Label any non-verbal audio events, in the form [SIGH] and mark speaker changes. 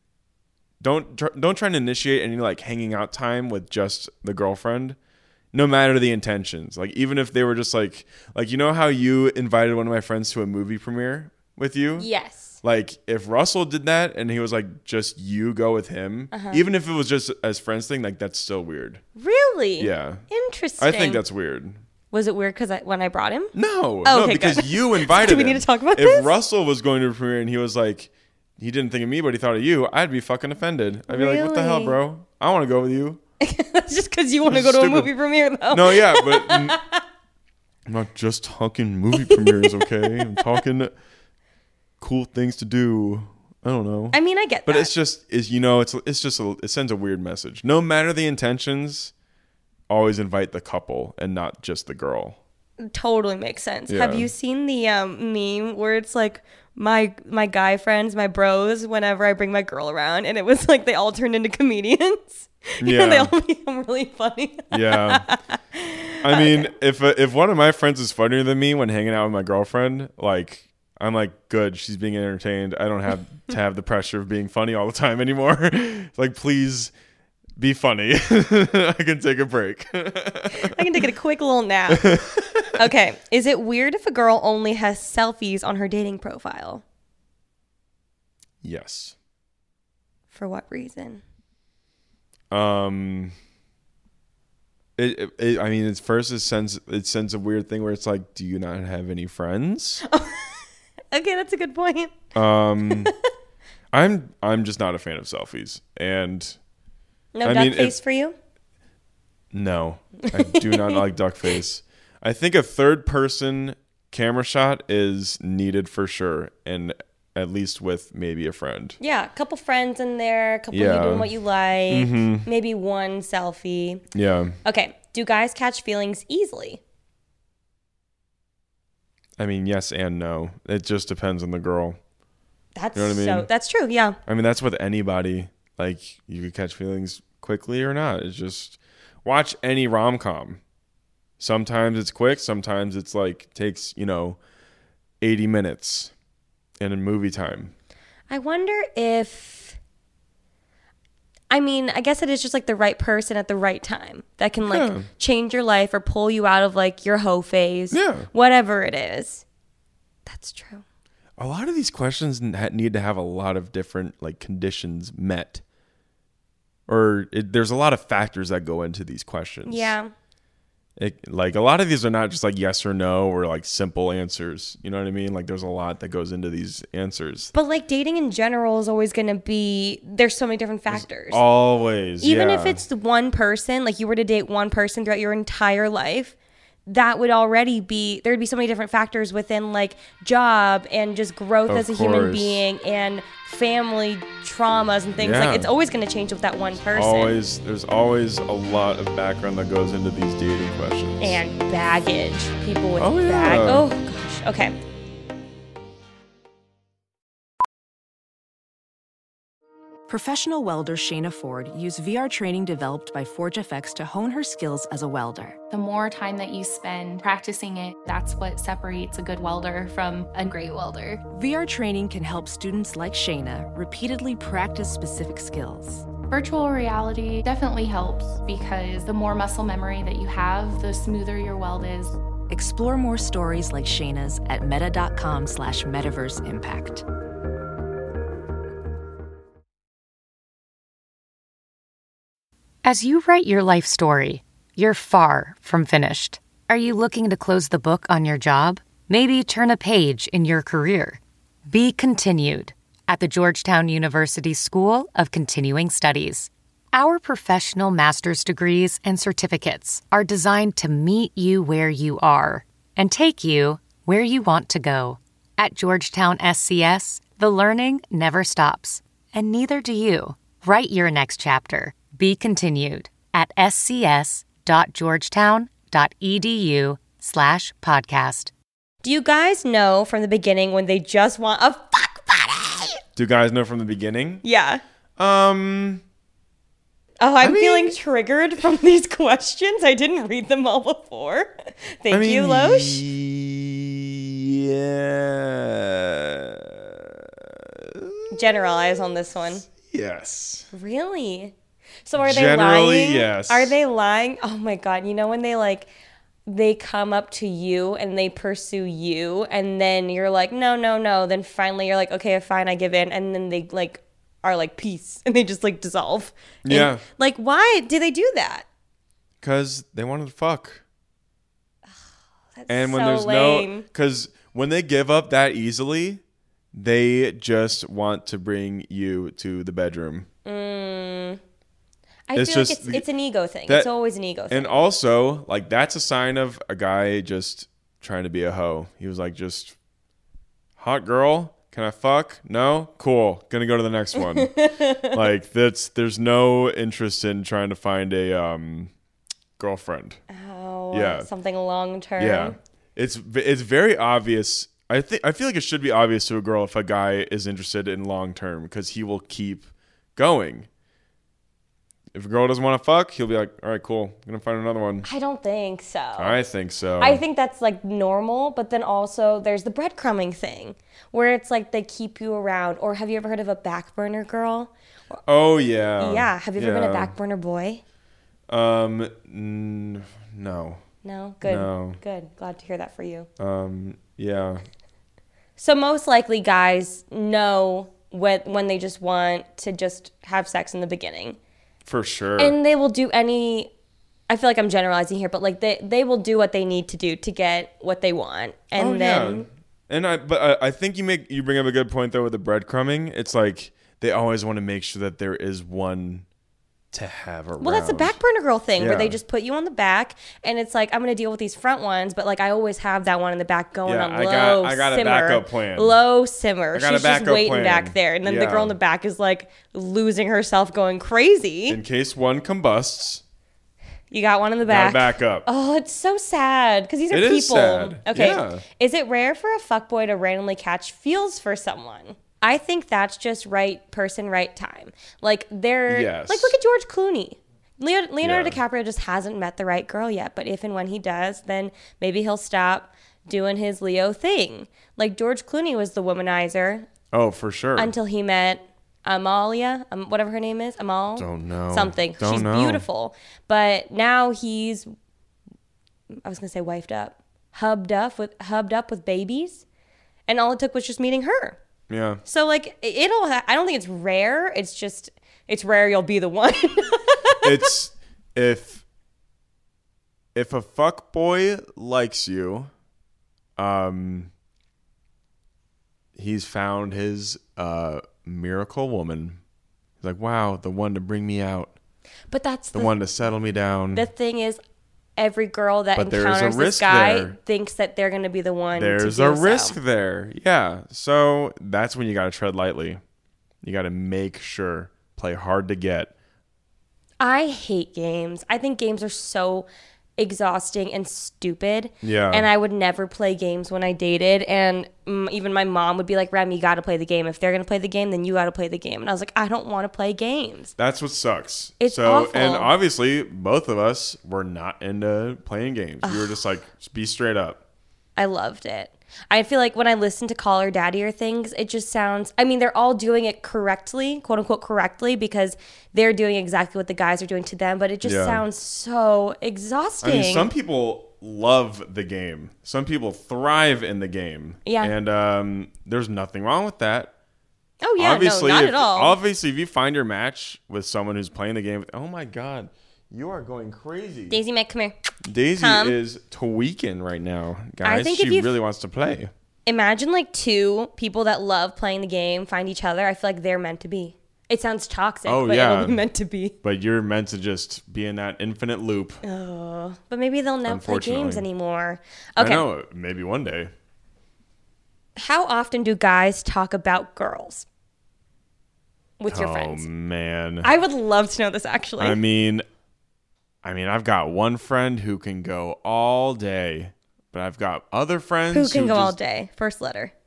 Speaker 1: don't tr- don't try to initiate any like hanging out time with just the girlfriend no matter the intentions like even if they were just like like you know how you invited one of my friends to a movie premiere with you
Speaker 2: Yes.
Speaker 1: like if russell did that and he was like just you go with him
Speaker 2: Uh-huh.
Speaker 1: even if it was just as friends thing like that's still weird
Speaker 2: Really?
Speaker 1: Yeah.
Speaker 2: Interesting.
Speaker 1: i think that's weird
Speaker 2: was it weird because I, when I brought him.
Speaker 1: no
Speaker 2: Oh,
Speaker 1: no
Speaker 2: okay,
Speaker 1: because
Speaker 2: good.
Speaker 1: you
Speaker 2: [LAUGHS]
Speaker 1: invited
Speaker 2: Do we
Speaker 1: him.
Speaker 2: need to talk about
Speaker 1: if
Speaker 2: this?
Speaker 1: russell was going to a premiere and he was like he didn't think of me but he thought of you i'd be fucking offended i'd be like what the hell
Speaker 2: Really?
Speaker 1: bro i want to go with you
Speaker 2: That's just because you want to go to a
Speaker 1: Stupid.
Speaker 2: movie premiere, though.
Speaker 1: No, yeah,
Speaker 2: [LAUGHS]
Speaker 1: but n- I'm not just talking movie premieres, okay? I'm talking cool things to do. I don't know.
Speaker 2: I mean, I get
Speaker 1: but
Speaker 2: that.
Speaker 1: it's just is you know, it's it's just a, it sends a weird message. No matter the intentions, always invite the couple and not just
Speaker 2: [LAUGHS]
Speaker 1: the girl.
Speaker 2: totally makes sense.
Speaker 1: Yeah.
Speaker 2: Have you seen the um, meme where it's like my my guy friends, my bros, whenever I bring my girl around, and it was like they all turned into comedians. [LAUGHS] You know, they
Speaker 1: Yeah.
Speaker 2: all become really funny. [LAUGHS]
Speaker 1: Yeah. I mean, if uh, if one of my friends is funnier than me when hanging out with my girlfriend, like I'm like, good, she's being entertained. I don't
Speaker 2: [LAUGHS]
Speaker 1: have to have the pressure of being funny all the time anymore. [LAUGHS] It's like, please be funny. [LAUGHS] I can take a break. [LAUGHS]
Speaker 2: I can take a quick little nap. okay. Is it weird if a girl only has selfies on her dating profile?
Speaker 1: yes.
Speaker 2: For what reason?
Speaker 1: Um. It, it, it, I mean, it's first it sends it sends a weird thing where it's like, do you not have any friends?
Speaker 2: Okay, that's a good point.
Speaker 1: Um, I'm I'm just not a fan of selfies, and
Speaker 2: No
Speaker 1: I
Speaker 2: duck
Speaker 1: mean,
Speaker 2: face
Speaker 1: if-
Speaker 2: for you?
Speaker 1: No, I do not like duck face. I think a third person camera shot is needed for sure, and at least with maybe a friend.
Speaker 2: Yeah, a couple friends in there, a couple
Speaker 1: Yeah. Mm-hmm.
Speaker 2: you doing what you like, maybe one selfie.
Speaker 1: Yeah,
Speaker 2: Okay. Do guys catch feelings easily?
Speaker 1: I mean yes and no. It just depends on the girl.
Speaker 2: That's
Speaker 1: You know what I
Speaker 2: so
Speaker 1: mean?
Speaker 2: that's true. Yeah.
Speaker 1: I mean that's with anybody. Like you could catch feelings quickly or not. It's just watch any rom com. Sometimes it's quick. Sometimes it's like takes you know eighty minutes, and in movie time.
Speaker 2: I wonder if I mean, I guess it is just like the right person at the right time that can like
Speaker 1: Yeah.
Speaker 2: change your life or pull you out of like your hoe phase.
Speaker 1: Yeah.
Speaker 2: Whatever it is. That's true.
Speaker 1: a lot of these questions n- ha- need to have a lot of different like conditions met or it, there's a lot of factors that go into these questions
Speaker 2: Yeah.
Speaker 1: It, like a lot of these are not just like yes or no or like simple answers. You know what I mean? Like there's a lot that goes into these answers.
Speaker 2: But like dating in general is always going to be there's so many different factors.
Speaker 1: Always,
Speaker 2: Even
Speaker 1: yeah.
Speaker 2: if it's the one person, like you were to date one person throughout your entire life, that would already be there would be so many different factors within like job and just growth
Speaker 1: Of
Speaker 2: as a human
Speaker 1: course.
Speaker 2: being and family traumas and things
Speaker 1: Yeah.
Speaker 2: like it's always going to change with that one person.
Speaker 1: always there's always a lot of background that goes into these dating questions.
Speaker 2: and baggage. People with
Speaker 1: Oh, yeah.
Speaker 2: bag. Oh gosh. Okay.
Speaker 3: Professional welder Shayna Ford used VR training developed by ForgeFX to hone her skills as a welder.
Speaker 4: The more time that you spend practicing it, that's what separates a good welder from a great welder.
Speaker 3: VR training can help students like Shayna repeatedly practice specific skills.
Speaker 4: Virtual reality definitely helps because the more muscle memory that you have, the smoother your weld is.
Speaker 3: Explore more stories like Shayna's at meta.com slash metaverse impact.
Speaker 5: As you write your life story, you're far from finished. Are you looking to close the book on your job? Maybe turn a page in your career? Be continued at the Georgetown University School of Continuing Studies. Our professional master's degrees and certificates are designed to meet you where you are and take you where you want to go. At Georgetown SCS, the learning never stops, and neither do you. Write your next chapter. Be continued at scs.georgetown.edu slash podcast.
Speaker 2: Do you guys know from the beginning when they just want a fuck buddy?
Speaker 1: Do guys know from the beginning?
Speaker 2: Yeah.
Speaker 1: Um
Speaker 2: Oh, I'm
Speaker 1: I mean-
Speaker 2: feeling triggered [LAUGHS] from these questions. I didn't read them all before. Thank
Speaker 1: I mean,
Speaker 2: you, Loesch.
Speaker 1: Yeah.
Speaker 2: Generalize on this one.
Speaker 1: Yes.
Speaker 2: Really? So are they
Speaker 1: Generally,
Speaker 2: lying?
Speaker 1: yes.
Speaker 2: Are they lying? Oh my god! You know when they like they come up to you and they pursue you, and then you're like, no, no, no. Then finally you're like, okay, fine, I give in, and then they like are like peace, [LAUGHS] and they just like dissolve. And,
Speaker 1: Yeah.
Speaker 2: like why do they do that?
Speaker 1: Cause they wanted to fuck.
Speaker 2: [SIGHS] That's
Speaker 1: and when
Speaker 2: so
Speaker 1: there's
Speaker 2: lame.
Speaker 1: no because when they give up that easily they just want to bring you to the bedroom
Speaker 2: I
Speaker 1: it's
Speaker 2: feel
Speaker 1: just-
Speaker 2: like it's, it's an ego thing.
Speaker 1: that-
Speaker 2: it's always an ego thing.
Speaker 1: and also like that's a sign of a guy just trying to be a hoe he was like just hot girl can i fuck no cool gonna go to the next one like that's there's no interest in trying to find a um girlfriend
Speaker 2: oh,
Speaker 1: yeah.
Speaker 2: something long term.
Speaker 1: Yeah, it's v- it's very obvious. I think I feel like it should be obvious to a girl if a guy is interested in long term because he will keep going. If a girl doesn't want to fuck, he'll be like, "All right, cool, I'm gonna find another one."
Speaker 2: I don't think so.
Speaker 1: I think so.
Speaker 2: I think that's like normal, but then also there's the breadcrumbing thing where it's like they keep you around. Or have you ever heard of a back burner girl?
Speaker 1: Oh yeah.
Speaker 2: yeah. Have you ever been a
Speaker 1: yeah.
Speaker 2: back burner boy?
Speaker 1: Um, n- no.
Speaker 2: No. Good.
Speaker 1: No.
Speaker 2: Good. Glad to hear that for you.
Speaker 1: Um, yeah.
Speaker 2: So most likely guys know when when they just want to just have sex in the beginning.
Speaker 1: For sure.
Speaker 2: And they will do any I feel like I'm generalizing here, but like they they will do what they need to do to get what they want. And
Speaker 1: Oh,
Speaker 2: then
Speaker 1: yeah. and I but I, I think you make you bring up a good point though with the breadcrumbing. It's like they always want to make sure that there is one to have around.
Speaker 2: Well, that's a back burner girl thing where they
Speaker 1: Yeah.
Speaker 2: just put you on the back, and it's like I'm gonna deal with these front ones, but like I always have that one in the back going
Speaker 1: Yeah,
Speaker 2: on
Speaker 1: I
Speaker 2: low
Speaker 1: got- I got a
Speaker 2: simmer,
Speaker 1: backup plan.
Speaker 2: low simmer.
Speaker 1: I got a
Speaker 2: She's just
Speaker 1: backup
Speaker 2: waiting
Speaker 1: plan.
Speaker 2: back there, and then the
Speaker 1: Yeah.
Speaker 2: girl in the back is like losing herself, going crazy.
Speaker 1: In case one combusts,
Speaker 2: you got one in the
Speaker 1: got
Speaker 2: back.
Speaker 1: a backup.
Speaker 2: Oh, it's so sad because these are
Speaker 1: It
Speaker 2: people.
Speaker 1: is sad.
Speaker 2: Okay,
Speaker 1: Yeah.
Speaker 2: is it rare for a fuckboy to randomly catch feels for someone? I think that's just right person, right time. Like they're
Speaker 1: Yes.
Speaker 2: like look at George Clooney. Leo- Leonardo
Speaker 1: Yeah.
Speaker 2: DiCaprio just hasn't met the right girl yet, but if and when he does, then maybe he'll stop doing his Leo thing. Like George Clooney was the womanizer
Speaker 1: Oh, for sure.
Speaker 2: until he met Amalia, um, whatever her name is, Amal.
Speaker 1: Don't know.
Speaker 2: Something.
Speaker 1: Don't
Speaker 2: She's
Speaker 1: know.
Speaker 2: beautiful, but now he's. I was gonna say wifed up, hubbed up with hubbed up with babies, and all it took was just meeting her.
Speaker 1: yeah.
Speaker 2: So like it- it'll. Ha- I don't think it's rare. It's just it's rare you'll be the one.
Speaker 1: It's if if a fuck boy likes you, um, he's found his uh, miracle woman. He's like, wow, the one to bring me out,
Speaker 2: [LAUGHS] But that's
Speaker 1: the one to settle me down.
Speaker 2: The thing is, every girl that
Speaker 1: But there's a
Speaker 2: encounters this
Speaker 1: risk
Speaker 2: guy
Speaker 1: there.
Speaker 2: thinks that they're going to be the one. to
Speaker 1: There's
Speaker 2: do
Speaker 1: a
Speaker 2: so.
Speaker 1: risk there. Yeah. So that's when you got to tread lightly. You got to make sure, play hard to get.
Speaker 2: I hate games. I think games are so exhausting and stupid.
Speaker 1: Yeah.
Speaker 2: And I would never play games when I dated. And mm, even my mom would be like, "Ram, you got to play the game. If they're going to play the game, then you got to play the game." And I was like, "I don't want to play games."
Speaker 1: That's what sucks.
Speaker 2: It's
Speaker 1: so,
Speaker 2: awful.
Speaker 1: and obviously, both of us were not into playing games. We were just like, just be straight up.
Speaker 2: I loved it. I feel like when I listen to Call Her Daddy or things, it just sounds. I mean, they're all doing it correctly, quote unquote correctly, because they're doing exactly what the guys are doing to them. But it just
Speaker 1: Yeah.
Speaker 2: sounds so
Speaker 1: I
Speaker 2: exhausting.
Speaker 1: mean, some people love the game. Some people thrive in the game.
Speaker 2: Yeah.
Speaker 1: And um, there's nothing wrong with that.
Speaker 2: oh yeah,
Speaker 1: obviously,
Speaker 2: no, not
Speaker 1: if,
Speaker 2: at all.
Speaker 1: Obviously, if you find your match with someone who's playing the game, oh my god, you are going crazy.
Speaker 2: Daisy, Mac, come here.
Speaker 1: Daisy
Speaker 2: Come.
Speaker 1: is tweaking right now, guys.
Speaker 2: think if
Speaker 1: she
Speaker 2: you-
Speaker 1: really wants to play.
Speaker 2: Imagine like two people that love playing the game find each other. I feel like they're meant to be. It sounds toxic,
Speaker 1: Oh,
Speaker 2: but
Speaker 1: yeah.
Speaker 2: it'll be meant to be.
Speaker 1: But you're meant to just be in that infinite loop.
Speaker 2: But maybe they'll never play games
Speaker 1: Unfortunately.
Speaker 2: anymore.
Speaker 1: I
Speaker 2: Okay.
Speaker 1: know, maybe one day.
Speaker 2: How often do guys talk about girls with your friends?
Speaker 1: Oh man.
Speaker 2: I would love to know this actually.
Speaker 1: I mean, I mean, I've got one friend who can go all day, but I've got other friends
Speaker 2: Who can go all
Speaker 1: just mm,
Speaker 2: day? First letter.